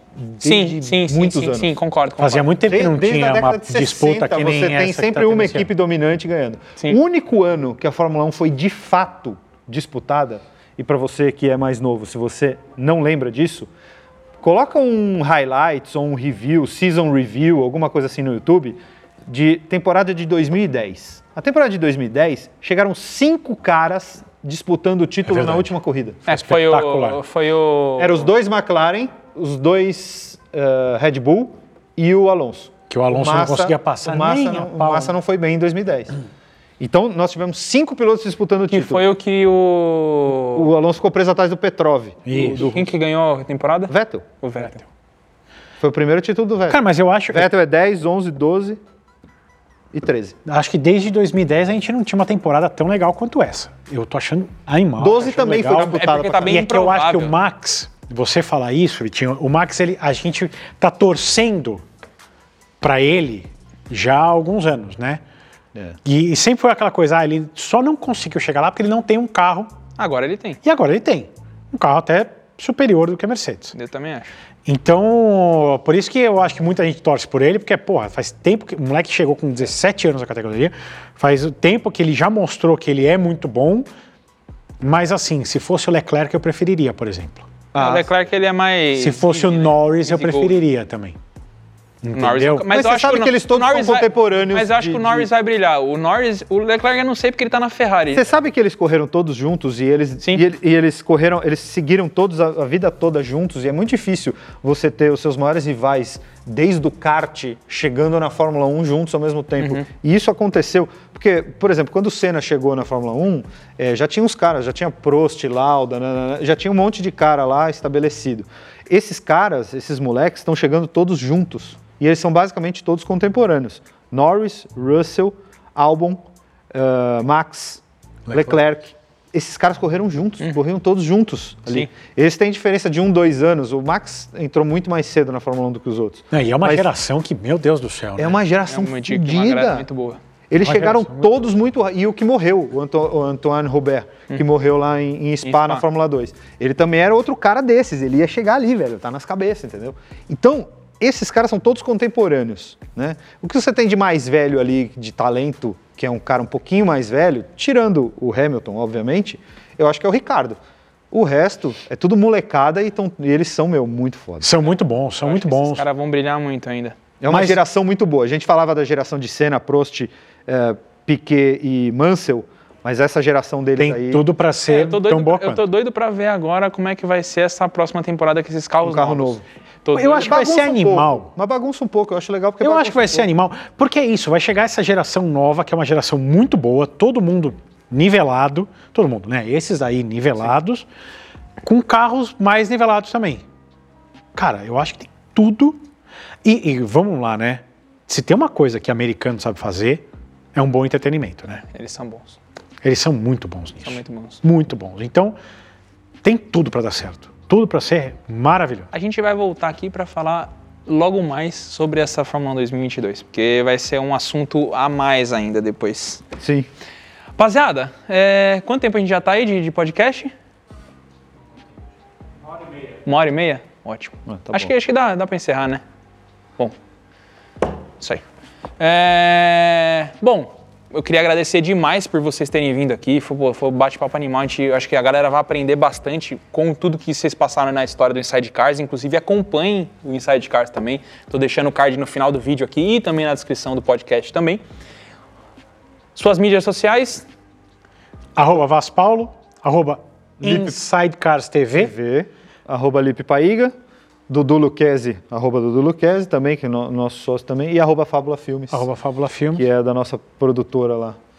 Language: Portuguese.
Sim, desde sim, sim, muitos sim, anos. sim, concordo, concordo. Fazia muito tempo que Desde, não desde a tinha década uma de 60, disputa que nem você essa tem que tá sempre um tendo uma esse ano. equipe dominante ganhando. Sim. O único ano que a Fórmula 1 foi de fato disputada, e para você que é mais novo, se você não lembra disso, coloca um highlights ou um review, season review, alguma coisa assim no YouTube, de temporada de 2010. A temporada de 2010 chegaram cinco caras disputando o título na verdade. última corrida. É, foi o. espetacular. Foi o. Eram os dois McLaren, os dois eh, Red Bull e o Alonso. Que o Alonso não conseguia passar o Massa nem não, a o pau. né? Hum. Massa não foi bem em 2010. Então, nós tivemos cinco pilotos disputando o que título. foi o que o. O Alonso ficou preso atrás do Petrov. Isso. Quem que ganhou a temporada? Vettel. O Vettel. Foi o primeiro título do Vettel. Cara, mas eu acho, Vettel é 10, 11, 12 e 13. acho que desde 2010 a gente não tinha uma temporada tão legal quanto essa. Eu tô achando animal. 12 tô achando também foi legal. disputado. porque pra tá bem- E é que eu acho que improvável. o Max, você falar isso, Vitinho, o Max, ele, a gente tá torcendo pra ele já há alguns anos, né? É. E, e sempre foi aquela coisa, ah, ele só não conseguiu chegar lá porque ele não tem um carro, Agora ele tem. e agora ele tem. Um carro até superior do que a Mercedes. Eu também acho. Então, por isso que eu acho que muita gente torce por ele, porque, porra, faz tempo que o moleque chegou com 17 anos na categoria, faz o tempo que ele já mostrou que ele é muito bom, mas assim, se fosse o Leclerc, eu preferiria, por exemplo. o Leclerc ele é mais. Ah, Se fosse o Norris, eu Easy gold. preferiria também. O Norris, entendeu? Mas você sabe o que eles todos o Norris são vai- contemporâneos mas eu acho de- que o Norris de- vai brilhar. O Norris, o Leclerc eu não sei porque ele tá na Ferrari. Você sabe que eles correram todos juntos e eles, Sim. e, ele- e eles correram, eles seguiram todos a, a vida toda juntos e é muito difícil você ter os seus maiores rivais desde o kart chegando na Fórmula 1 juntos ao mesmo tempo. E isso aconteceu porque, por exemplo, quando o Senna chegou na Fórmula 1, eh, já tinha uns caras, já tinha Prost, Lauda, nananã, já tinha um monte de cara lá estabelecido. Esses caras, esses moleques estão chegando todos juntos e eles são basicamente todos contemporâneos. Norris, Russell, Albon, eh, Max, Leclerc. Esses caras correram juntos, corriam todos juntos ali. Uhum. Sim. Eles têm diferença de um, dois anos. O Max entrou muito mais cedo na Fórmula 1 do que os outros. Não, e é uma Mas geração que, meu Deus do céu. É né? uma geração é uma, dica que uma galera fodida. muito boa. Eles Uma chegaram geração muito todos muito ra- E o que morreu, o, Anto, o Antoine Robert, que morreu lá em, em Spa, Spa. na Fórmula 2. Ele também era outro cara desses. Ele ia chegar ali, velho. Tá nas cabeças, entendeu? Então, esses caras são todos contemporâneos, né? O que você tem de mais velho ali, de talento, que é um cara um pouquinho mais velho, tirando o Hamilton, obviamente, eu acho que é o Ricardo. O resto é tudo molecada e, tão- e eles são, meu, muito foda. São muito bons, são muito Os bons. caras vão brilhar muito ainda. É uma Mas- geração muito boa. A gente falava da geração de Senna, Prost, eh, Piquet e Mansell, mas essa geração deles Tem aí, tudo pra ser É, eu, tô tão doido, boa eu quanto. tô doido pra ver agora como é que vai ser essa próxima temporada com esses carros Um carro novos. novo. Tô Eu doido. acho que vai ser bagunça um animal. pouco, mas bagunça um pouco, eu acho legal porque Eu bagunça acho que vai um ser pouco. animal, porque é isso, vai chegar essa geração nova, que é uma geração muito boa, todo mundo nivelado, todo mundo, né? Esses aí nivelados, com carros mais nivelados também. Cara, eu acho que tem tudo. E, e vamos lá, né? Se tem uma coisa que americano sabe fazer, é um bom entretenimento, né? Eles são bons. Eles são muito bons nisso. São muito bons. Muito bons. Então, tem tudo pra dar certo. Tudo pra ser maravilhoso. A gente vai voltar aqui pra falar logo mais sobre essa Fórmula 1 2022, porque vai ser um assunto a mais ainda depois. Sim. Rapaziada, é, quanto tempo a gente já tá aí de, de podcast? Uma hora e meia. Uma hora e meia? Ótimo. Ah, tá acho, bom. que, acho que dá, dá pra encerrar, né? Bom. Isso aí. É, bom, eu queria agradecer demais por vocês terem vindo aqui. Foi, pô, foi um bate-papo animal. A gente, eu acho que a galera vai aprender bastante com tudo que vocês passaram na história do Inside Cars. Inclusive, acompanhem o Inside Cars também. Estou deixando o card no final do vídeo aqui e também na descrição do podcast também. Suas mídias sociais, Arroba Vaz Paulo, arroba Insidecars TV. TV, arroba Lipe Paiga, Dudu Luquezzi, arroba Dudu Luquezzi também, que é no- nosso sócio também, e arroba Fábula Filmes, Arroba Fábula Filme. que é da nossa produtora lá.